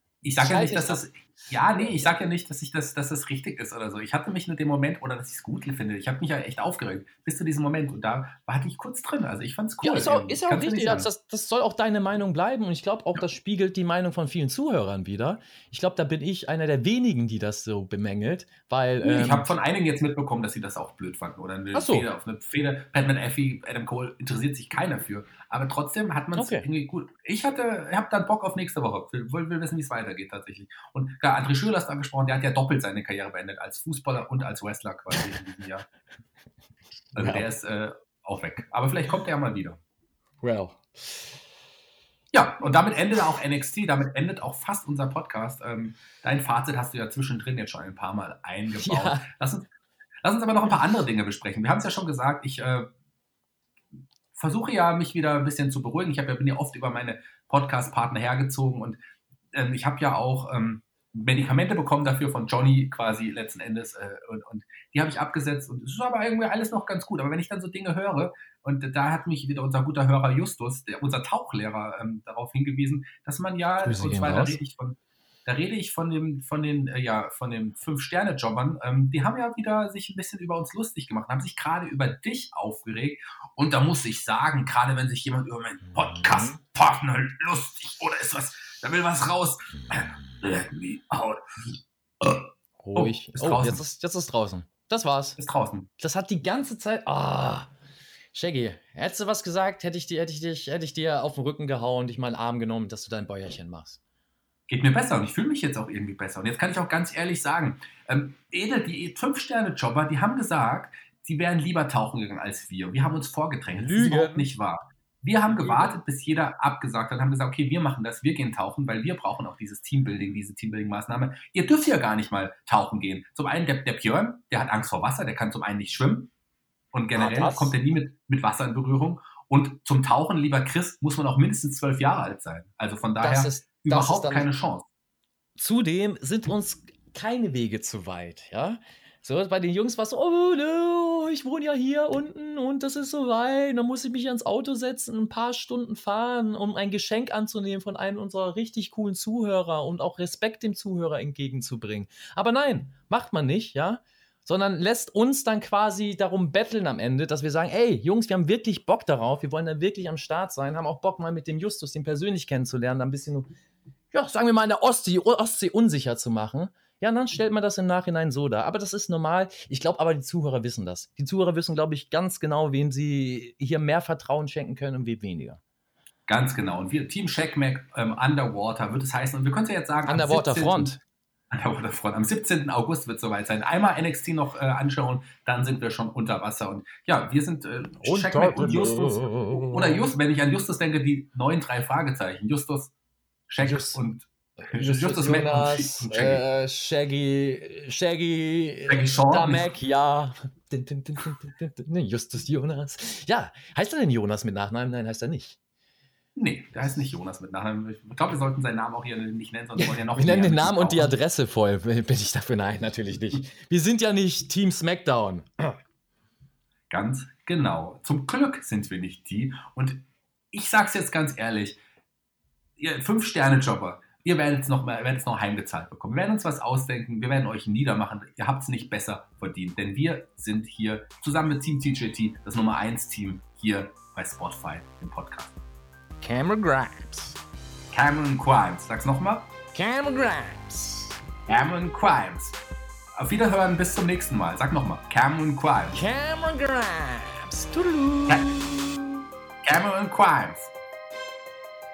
Ich sage ja nicht, dass das. Ja, nee, ich sag ja nicht, dass ich das, dass das richtig ist oder so. Ich hatte mich nur dem Moment, oder dass ich es gut finde. Ich habe mich ja echt aufgeregt bis zu diesem Moment. Und da war ich kurz drin. Also ich fand es cool. Ja, ist auch, ist auch richtig. Das, das, soll auch deine Meinung bleiben. Und ich glaube auch, ja. das spiegelt die Meinung von vielen Zuhörern wieder. Ich glaube, da bin ich einer der wenigen, die das so bemängelt. Weil, ähm, ich habe von einigen jetzt mitbekommen, dass sie das auch blöd fanden. Oder eine so. Feder auf eine Feder. Batman Effie, Adam Cole interessiert sich keiner für. Aber trotzdem hat man es okay. irgendwie gut. Ich hatte, habe dann Bock auf nächste Woche. Will, will wissen, wie es weitergeht tatsächlich. Und klar, André Schürler ist angesprochen, der hat ja doppelt seine Karriere beendet, als Fußballer und als Wrestler quasi in diesem Jahr. Also ja. der ist äh, auch weg. Aber vielleicht kommt er ja mal wieder. Well. Ja, und damit endet auch NXT, damit endet auch fast unser Podcast. Ähm, dein Fazit hast du ja zwischendrin jetzt schon ein paar Mal eingebaut. Ja. Lass, uns, lass uns aber noch ein paar andere Dinge besprechen. Wir haben es ja schon gesagt, ich äh, versuche ja, mich wieder ein bisschen zu beruhigen. Ich ja, bin ja oft über meine Podcast-Partner hergezogen und ähm, ich habe ja auch ähm, Medikamente bekommen dafür von Johnny quasi letzten Endes äh, und, und, die habe ich abgesetzt und es ist aber irgendwie alles noch ganz gut. Aber wenn ich dann so Dinge höre und da hat mich wieder unser guter Hörer Justus, der, unser Tauchlehrer, ähm, darauf hingewiesen, dass man ja, Grüße und zwar da rede ich von, da rede ich von dem, von den, äh, ja, von den Fünf-Sterne-Jobbern, ähm, die haben ja wieder sich ein bisschen über uns lustig gemacht, haben sich gerade über dich aufgeregt. Und da muss ich sagen, gerade wenn sich jemand über meinen mhm. Podcast-Partner lustig oder ist was, da will was raus. Let me out. Ruhig. Oh, ist oh, jetzt, ist, jetzt ist draußen. Das war's. Ist draußen. Das hat die ganze Zeit. Ah. Oh. Shaggy, hättest du was gesagt, hätte ich, dir, hätte, ich dich, hätte ich dir auf den Rücken gehauen, dich mal in den Arm genommen, dass du dein Bäuerchen machst. Geht mir besser und ich fühle mich jetzt auch irgendwie besser. Und jetzt kann ich auch ganz ehrlich sagen, ähm, Edel, die Fünf-Sterne-Jobber, die haben gesagt, sie wären lieber tauchen gegangen als wir. Wir haben uns vorgedrängt. Das ist überhaupt nicht wahr. Wir haben gewartet, bis jeder abgesagt hat, haben gesagt, okay, wir machen das, wir gehen tauchen, weil wir brauchen auch dieses Teambuilding, diese Teambuilding-Maßnahme. Ihr dürft ja gar nicht mal tauchen gehen. Zum einen, der, der Björn, der hat Angst vor Wasser, der kann zum einen nicht schwimmen und generell ah, kommt er nie mit, mit Wasser in Berührung. Und zum Tauchen, lieber Chris, muss man auch mindestens zwölf Jahre alt sein. Also von daher ist, überhaupt keine Chance. Zudem sind uns keine Wege zu weit, ja. So, bei den Jungs war es so, oh no, ich wohne ja hier unten und das ist so weit. Dann muss ich mich ans Auto setzen, ein paar Stunden fahren, um ein Geschenk anzunehmen von einem unserer richtig coolen Zuhörer und auch Respekt dem Zuhörer entgegenzubringen. Aber nein, macht man nicht, ja. Sondern lässt uns dann quasi darum betteln am Ende, dass wir sagen, ey, Jungs, wir haben wirklich Bock darauf, wir wollen da wirklich am Start sein, haben auch Bock mal mit dem Justus, den persönlich kennenzulernen, da ein bisschen, ja, sagen wir mal in der Ostsee, Ostsee unsicher zu machen. Ja, dann stellt man das im Nachhinein so dar. Aber das ist normal. Ich glaube aber, die Zuhörer wissen das. Die Zuhörer wissen, glaube ich, ganz genau, wem sie hier mehr Vertrauen schenken können und wem weniger. Ganz genau. Und wir, Team Checkmack ähm, Underwater wird es heißen. Und wir können es ja jetzt sagen. Underwater Front. Underwater Front. Am 17. August wird es soweit sein. Einmal NXT noch äh, anschauen, dann sind wir schon unter Wasser. Und ja, wir sind äh, Checkmack und Justus. Oder Justus, wenn ich an Justus denke, die neuen drei Fragezeichen. Justus, Check Just. und Justus Jonas, und Shaggy. Äh, Shaggy, Shaggy, Shaggy Sean. Mac, ja. Justus Jonas. Ja, heißt er denn Jonas mit Nachnamen? Nein, heißt er nicht. Nee, der heißt nicht Jonas mit Nachnamen. Ich glaube, wir sollten seinen Namen auch hier nicht nennen, sonst wollen ja noch Wir nennen den Namen und die Adresse voll. Bin ich dafür? Nein, natürlich nicht. Wir sind ja nicht Team SmackDown. Ganz genau. Zum Glück sind wir nicht die. Und ich sag's jetzt ganz ehrlich: ihr Fünf-Sterne-Jobber, Ihr werdet es noch, werdet noch heimgezahlt bekommen. Wir werden uns was ausdenken. Wir werden euch niedermachen. Ihr habt es nicht besser verdient. Denn wir sind hier zusammen mit Team TJT das Nummer 1 Team hier bei Spotify im Podcast. Cameron Grimes. Cameron Grimes. Sag's nochmal. Cameron Grimes. Cameron Grimes. Auf Wiederhören, bis zum nächsten Mal. Sag nochmal. Cameron Grimes. Cameron Grimes. Cameron Grimes.